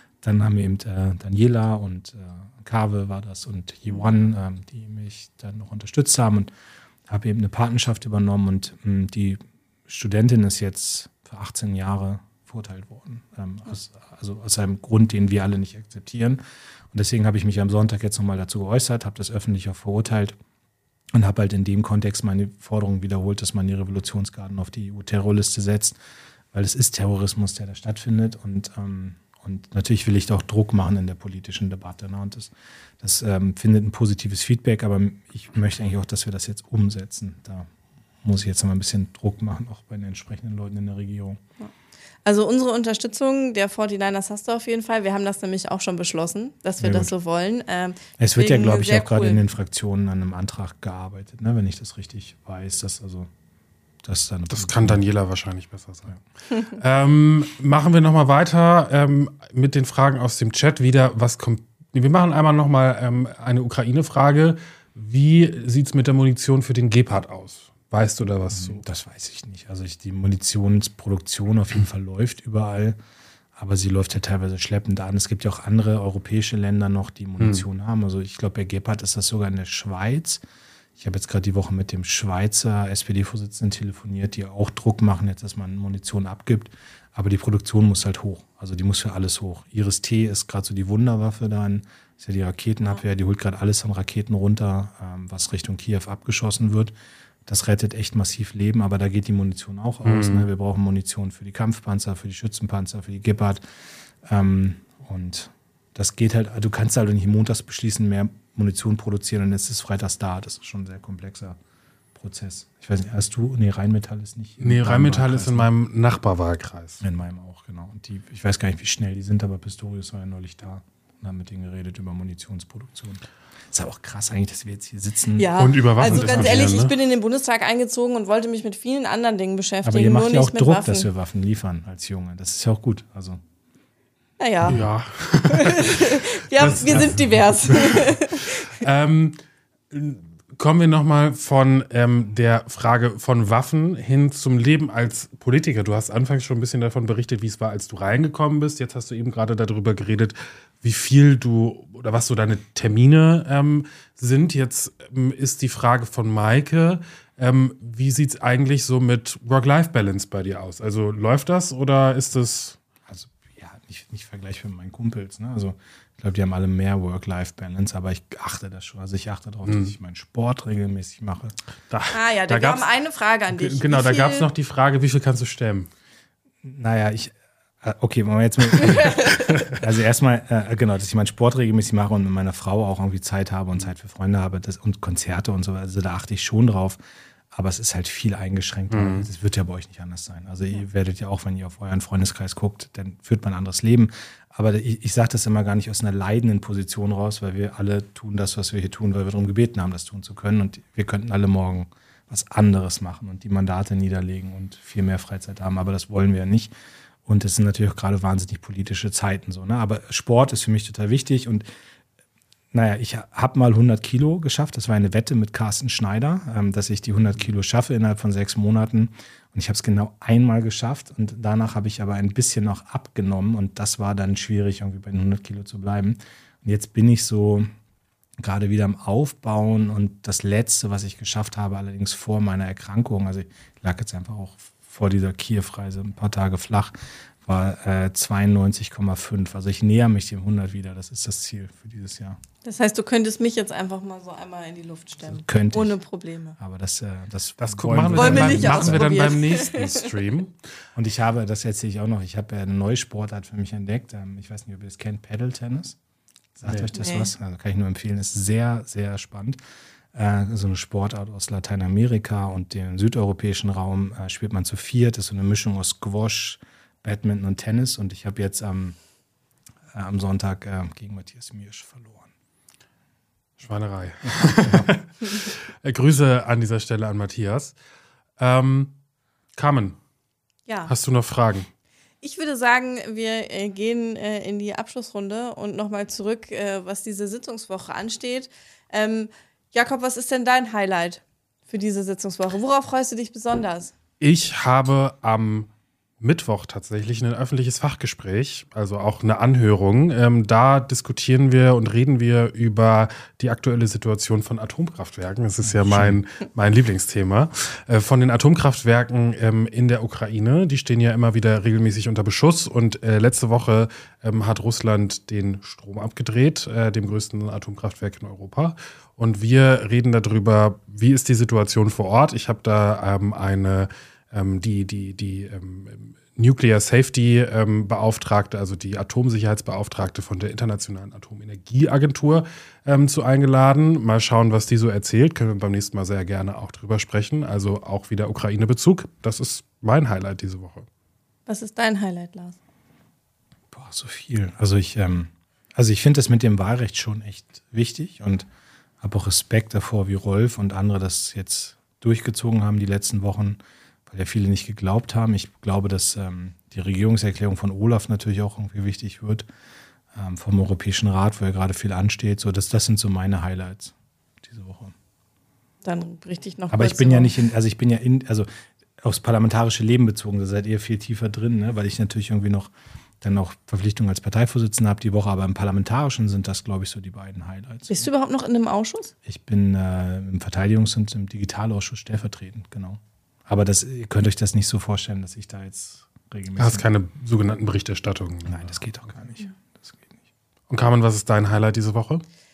dann haben wir eben äh, Daniela und äh, Kave war das und Yiwan, äh, die mich dann noch unterstützt haben und habe eben eine Partnerschaft übernommen. Und mh, hm, die Studentin ist jetzt für 18 Jahre verurteilt worden. Ähm, aus, also aus einem Grund, den wir alle nicht akzeptieren. Und deswegen habe ich mich am Sonntag jetzt nochmal dazu geäußert, habe das öffentlich auch verurteilt und habe halt in dem Kontext meine Forderung wiederholt, dass man die Revolutionsgarden auf die EU-Terrorliste setzt, weil es ist Terrorismus, der da stattfindet. Und, ähm, und natürlich will ich da auch Druck machen in der politischen Debatte. Ne? Und das, das ähm, findet ein positives Feedback, aber ich möchte eigentlich auch, dass wir das jetzt umsetzen. Da muss ich jetzt mal ein bisschen Druck machen, auch bei den entsprechenden Leuten in der Regierung. Ja. Also unsere Unterstützung der 49ers hast du auf jeden Fall. Wir haben das nämlich auch schon beschlossen, dass wir das so wollen. Ähm, es wird ja, glaube ich, auch gerade in den Fraktionen an einem Antrag gearbeitet, ne? wenn ich das richtig weiß. Dass also das, dann das kann Daniela wahrscheinlich besser sein. ähm, machen wir nochmal weiter ähm, mit den Fragen aus dem Chat wieder. Was kommt? Wir machen einmal nochmal ähm, eine Ukraine-Frage. Wie sieht es mit der Munition für den Gepard aus? Weißt du da was zu? Das weiß ich nicht. Also ich, die Munitionsproduktion auf jeden Fall läuft überall, aber sie läuft ja teilweise schleppend an. Es gibt ja auch andere europäische Länder noch, die Munition hm. haben. Also ich glaube, bei Gebhardt ist das sogar in der Schweiz. Ich habe jetzt gerade die Woche mit dem Schweizer SPD-Vorsitzenden telefoniert, die auch Druck machen, jetzt, dass man Munition abgibt. Aber die Produktion muss halt hoch. Also die muss für alles hoch. Iris T ist gerade so die Wunderwaffe dann. Ist ja die Raketenabwehr, die holt gerade alles an Raketen runter, ähm, was Richtung Kiew abgeschossen wird. Das rettet echt massiv Leben, aber da geht die Munition auch aus. Mhm. Ne? Wir brauchen Munition für die Kampfpanzer, für die Schützenpanzer, für die Gepard. Ähm, und das geht halt, du kannst halt nicht montags beschließen, mehr Munition produzieren und es ist freitags da. Das ist schon ein sehr komplexer Prozess. Ich weiß nicht, hast du, nee, Rheinmetall ist nicht. Nee, Rheinmetall ist in ne? meinem Nachbarwahlkreis. In meinem auch, genau. Und die, ich weiß gar nicht, wie schnell die sind, aber Pistorius war ja neulich da. und haben mit denen geredet über Munitionsproduktion. Ist aber auch krass eigentlich, dass wir jetzt hier sitzen. Ja, Und über Waffen also ganz ehrlich, ne? ich bin in den Bundestag eingezogen und wollte mich mit vielen anderen Dingen beschäftigen, aber ihr nur macht ja nicht auch mit Druck, Waffen. dass wir Waffen liefern als Junge. Das ist ja auch gut. Also naja, Ja. wir, haben, wir sind divers. Ähm, kommen wir nochmal von ähm, der Frage von Waffen hin zum Leben als Politiker. Du hast anfangs schon ein bisschen davon berichtet, wie es war, als du reingekommen bist. Jetzt hast du eben gerade darüber geredet, wie viel du oder was so deine Termine ähm, sind. Jetzt ähm, ist die Frage von Maike. Ähm, wie sieht es eigentlich so mit Work-Life-Balance bei dir aus? Also läuft das oder ist das. Nicht, nicht vergleichbar mit meinen Kumpels. Ne? Also ich glaube, die haben alle mehr Work-Life-Balance, aber ich achte das schon. Also ich achte darauf, dass ich meinen Sport regelmäßig mache. Da, Ah ja, da haben gab's- eine Frage an dich. Genau, da gab es noch die Frage, wie viel kannst du stemmen? Naja, ich. äh, Okay, wollen wir jetzt mal. also erstmal, äh, genau, dass ich meinen Sport regelmäßig mache und mit meiner Frau auch irgendwie Zeit habe und Zeit für Freunde habe das, und Konzerte und so. Also da achte ich schon drauf. Aber es ist halt viel eingeschränkter. Das wird ja bei euch nicht anders sein. Also ihr werdet ja auch, wenn ihr auf euren Freundeskreis guckt, dann führt man ein anderes Leben. Aber ich, ich sage das immer gar nicht aus einer leidenden Position raus, weil wir alle tun das, was wir hier tun, weil wir darum gebeten haben, das tun zu können. Und wir könnten alle morgen was anderes machen und die Mandate niederlegen und viel mehr Freizeit haben. Aber das wollen wir ja nicht. Und es sind natürlich auch gerade wahnsinnig politische Zeiten so. Ne? Aber Sport ist für mich total wichtig und naja, ich habe mal 100 Kilo geschafft. Das war eine Wette mit Carsten Schneider, ähm, dass ich die 100 Kilo schaffe innerhalb von sechs Monaten. Und ich habe es genau einmal geschafft. Und danach habe ich aber ein bisschen noch abgenommen. Und das war dann schwierig, irgendwie bei den 100 Kilo zu bleiben. Und jetzt bin ich so gerade wieder am Aufbauen. Und das Letzte, was ich geschafft habe, allerdings vor meiner Erkrankung, also ich lag jetzt einfach auch vor dieser Kiew-Reise ein paar Tage flach, war äh, 92,5. Also ich näher mich dem 100 wieder. Das ist das Ziel für dieses Jahr. Das heißt, du könntest mich jetzt einfach mal so einmal in die Luft stemmen. Könnte ich. Ohne Probleme. Aber das, äh, das, Das wollen machen wir, Wollen dann, wir beim, nicht machen wir dann beim nächsten Stream. Und ich habe, das erzähle ich auch noch, ich habe ja eine neue Sportart für mich entdeckt. Ähm, Ich weiß nicht, ob ihr das kennt, Paddle Tennis. Sagt Nee. euch das Nee. was? Also kann ich nur empfehlen. Ist sehr, sehr spannend. Äh, So eine Sportart aus Lateinamerika und dem südeuropäischen Raum äh, spielt man zu viert. Ist so eine Mischung aus Squash, Badminton und Tennis. Und ich habe jetzt am, äh, am Sonntag äh, gegen Matthias Miersch verloren. Schweinerei. Äh, Grüße an dieser Stelle an Matthias. Ähm, Carmen, Ja. hast du noch Fragen? Ich würde sagen, wir äh, gehen äh, in die Abschlussrunde und nochmal zurück, äh, was diese Sitzungswoche ansteht. Ähm, Jakob, was ist denn dein Highlight für diese Sitzungswoche? Worauf freust du dich besonders? Ich habe am Mittwoch tatsächlich ein öffentliches Fachgespräch, also auch eine Anhörung. Ähm, da diskutieren wir und reden wir über die aktuelle Situation von Atomkraftwerken. Das ist ja mein, mein Lieblingsthema. Äh, von den Atomkraftwerken ähm, in der Ukraine. Die stehen ja immer wieder regelmäßig unter Beschuss. Und äh, letzte Woche ähm, hat Russland den Strom abgedreht, äh, dem größten Atomkraftwerk in Europa. Und wir reden darüber, wie ist die Situation vor Ort. Ich habe da ähm, eine die, die, die ähm, Nuclear Safety ähm, Beauftragte, also die Atomsicherheitsbeauftragte von der Internationalen Atomenergieagentur ähm, zu eingeladen. Mal schauen, was die so erzählt. Können wir beim nächsten Mal sehr gerne auch drüber sprechen. Also auch wieder Ukraine-Bezug. Das ist mein Highlight diese Woche. Was ist dein Highlight, Lars? Boah, so viel. Also ich, ähm, also ich finde das mit dem Wahlrecht schon echt wichtig und habe auch Respekt davor, wie Rolf und andere das jetzt durchgezogen haben die letzten Wochen, weil ja viele nicht geglaubt haben. Ich glaube, dass ähm, die Regierungserklärung von Olaf natürlich auch irgendwie wichtig wird, ähm, vom Europäischen Rat, wo ja gerade viel ansteht. So, das, das sind so meine Highlights diese Woche. Dann berichte ich noch Aber ich bin ja nicht in, also ich bin ja in, also aufs parlamentarische Leben bezogen, da seid ihr viel tiefer drin, ne? weil ich natürlich irgendwie noch dann noch Verpflichtungen als Parteivorsitzender habe die Woche, aber im Parlamentarischen sind das, glaube ich, so die beiden Highlights. Bist du überhaupt noch in einem Ausschuss? Ich bin äh, im Verteidigungs- und im Digitalausschuss stellvertretend, genau. Aber das, ihr könnt euch das nicht so vorstellen, dass ich da jetzt Du regelmäßig. hast keine sogenannten Berichterstattungen. Nein, das geht auch gar nicht. Das geht nicht. Und Carmen, was ist dein Highlight diese Woche?